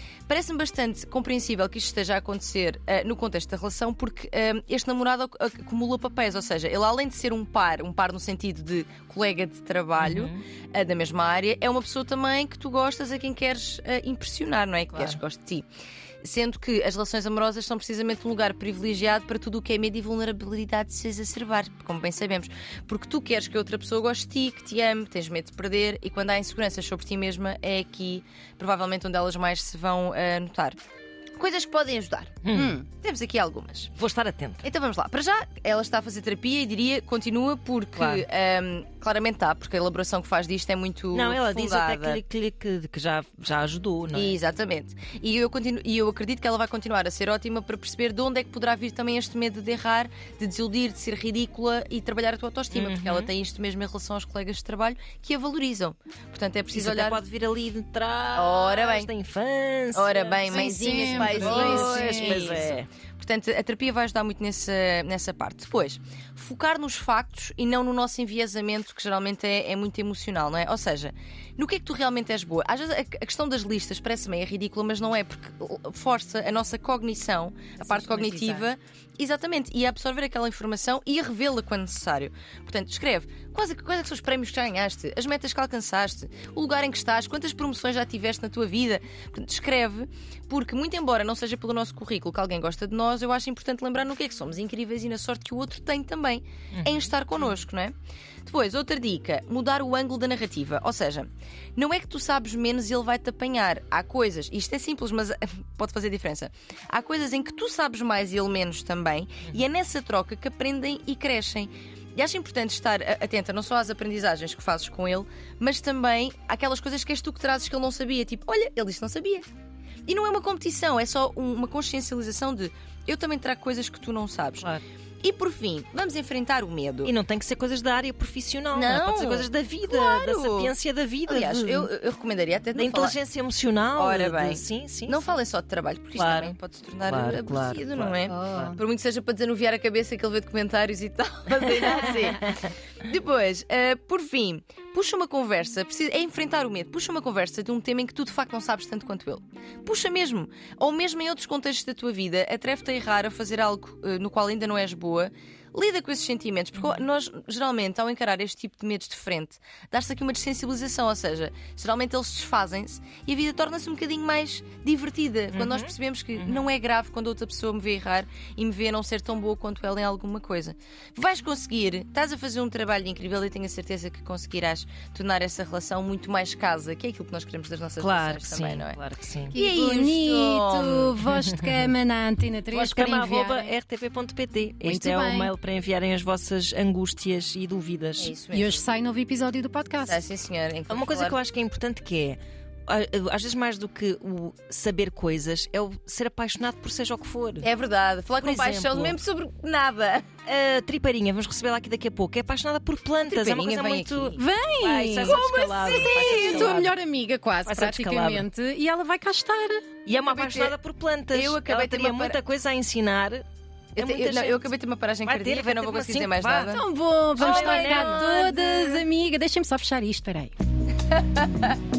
Parece-me bastante compreensível que isto esteja a acontecer ah, no contexto da relação, porque ah, este namorado ac- acumula papéis, ou seja, ele além de ser um par, um par no sentido de colega de trabalho ah, da mesma área, é uma pessoa também que tu gostas, a quem queres ah, impressionar, não é? Que queres que goste de ti. Sendo que as relações amorosas são precisamente um lugar privilegiado para tudo o que é medo e vulnerabilidade de se exacerbar, como bem sabemos. Porque tu queres que a outra pessoa goste de ti, que te ame, tens medo de perder, e quando há inseguranças sobre ti mesma, é aqui provavelmente onde elas mais se vão ah, notar. Coisas que podem ajudar. Hum. Hum, Temos aqui algumas. Vou estar atenta. Então vamos lá. Para já, ela está a fazer terapia e diria continua porque Claro. ahm, claramente está, porque a elaboração que faz disto é muito. Não, ela diz até fundada. que, lhe- que, lhe- que, que já, já ajudou, não é? Exatamente. E eu, continuo, e eu acredito que ela vai continuar a ser ótima para perceber de onde é que poderá vir também este medo de errar, de desiludir, de ser ridícula e trabalhar a tua autoestima, porque Uhum. ela tem isto mesmo em relação aos colegas de trabalho que a valorizam. Portanto, é preciso Isso até olhar. pode vir ali de trás Ora bem. da infância. Ora bem, Sim, mãezinhas, sempre. paizinhos. Pois, pois Isso. é. Portanto, a terapia vai ajudar muito nessa, nessa parte. Depois, focar nos factos e não no nosso enviesamento discurso que geralmente é, é muito emocional, não é? Ou seja, no que é que tu realmente és boa? Às vezes a, a questão das listas parece meio ridícula, mas não é, porque força a nossa cognição, a parte sistematizar. cognitiva, exatamente, e a absorver aquela informação e a revê-la quando necessário. Portanto, escreve quais, é que- quais é que são os prémios que já ganhaste, as metas que alcançaste, o lugar em que estás, quantas promoções já tiveste na tua vida. Portanto, escreve, porque, muito embora não seja pelo nosso currículo que alguém gosta de nós, eu acho importante lembrar no que é que somos incríveis e na sorte que o outro tem também em estar connosco, não é? Depois, outra dica: mudar o ângulo da narrativa. Ou seja, não é que tu sabes menos e ele vai-te apanhar. Há coisas, isto é simples, mas pode fazer diferença. Há coisas em que tu sabes mais e ele menos também, e é nessa troca que aprendem e crescem. E acho importante estar a- atenta não só às aprendizagens que fazes com ele, mas também àquelas coisas que és tu que trazes que ele não sabia. Tipo, olha, ele isto não sabia. E não é uma competição, é só um- uma consciencialização de eu também trago coisas que tu não sabes. Claro. E por fim, vamos enfrentar o medo. E não tem que ser coisas da área profissional, não, é? Não. pode ser coisas da vida, da Claro. sapiência da vida, Aliás, de- eu, eu recomendaria até da não falar- inteligência emocional. de- Ora bem. sim, sim. Não falem só de trabalho, porque isto Claro. também pode se tornar Claro, aborrecido, claro, não é? Oh. claro. Por muito que seja para desanuviar a cabeça que ele vê documentários e tal, mas ainda assim. Depois, ah, por fim, puxa uma conversa, precisa, é enfrentar o medo, puxa uma conversa de um tema em que tu de facto não sabes tanto quanto ele. Puxa mesmo, ou mesmo em outros contextos da tua vida, atreve-te a errar, a fazer algo ah, no qual ainda não és boa. Lida com esses sentimentos, porque nós geralmente, ao encarar este tipo de medos de frente, dá-se aqui uma dessensibilização, ou seja, geralmente eles desfazem-se e a vida torna-se um bocadinho mais divertida quando Uhum. nós percebemos que não é grave quando outra pessoa me vê errar e me vê a não ser tão boa quanto ela em alguma coisa. Vais conseguir, estás a fazer um trabalho incrível e tenho a certeza que conseguirás tornar essa relação muito mais casa, que é aquilo que nós queremos das nossas Claro que relações sim, também, não é? claro que sim. E é isto. bonito! Voz de cama na antena 3 Voz de para cama, enviarem. arroba, é rtp.pt. Muito Este é bem. o mail para enviarem as vossas angústias e dúvidas. É isso E mesmo. hoje sai novo episódio do podcast. Ah, sim, senhora. em que Uma vamos coisa falar que eu acho que é importante que é a- às vezes mais do que o saber coisas é o ser apaixonado por seja o que for. É verdade, falar Por com paixão exemplo- mesmo sobre nada. A triparinha, vamos recebê-la aqui daqui a pouco. É apaixonada por plantas, é uma coisa Triparinha vem muito. aqui. Vem! Vai, isso é só descalado, vai ser Sim, a tua descalado. melhor amiga, quase, Vai ser praticamente. E ela vai cá estar. E é uma acabei de ter- apaixonada por plantas. Eu acabei Ela de ter teria uma muita coisa a ensinar. É Eu, te- muita eu- não, gente. eu acabei de ter uma paragem Vai ter, cardíaca, vai não ter vou uma conseguir dizer cinco, mais vá. nada. Tão bom, Então vamos Oh, largar Leonor. todas, amiga. Deixa-me só fechar isto, peraí.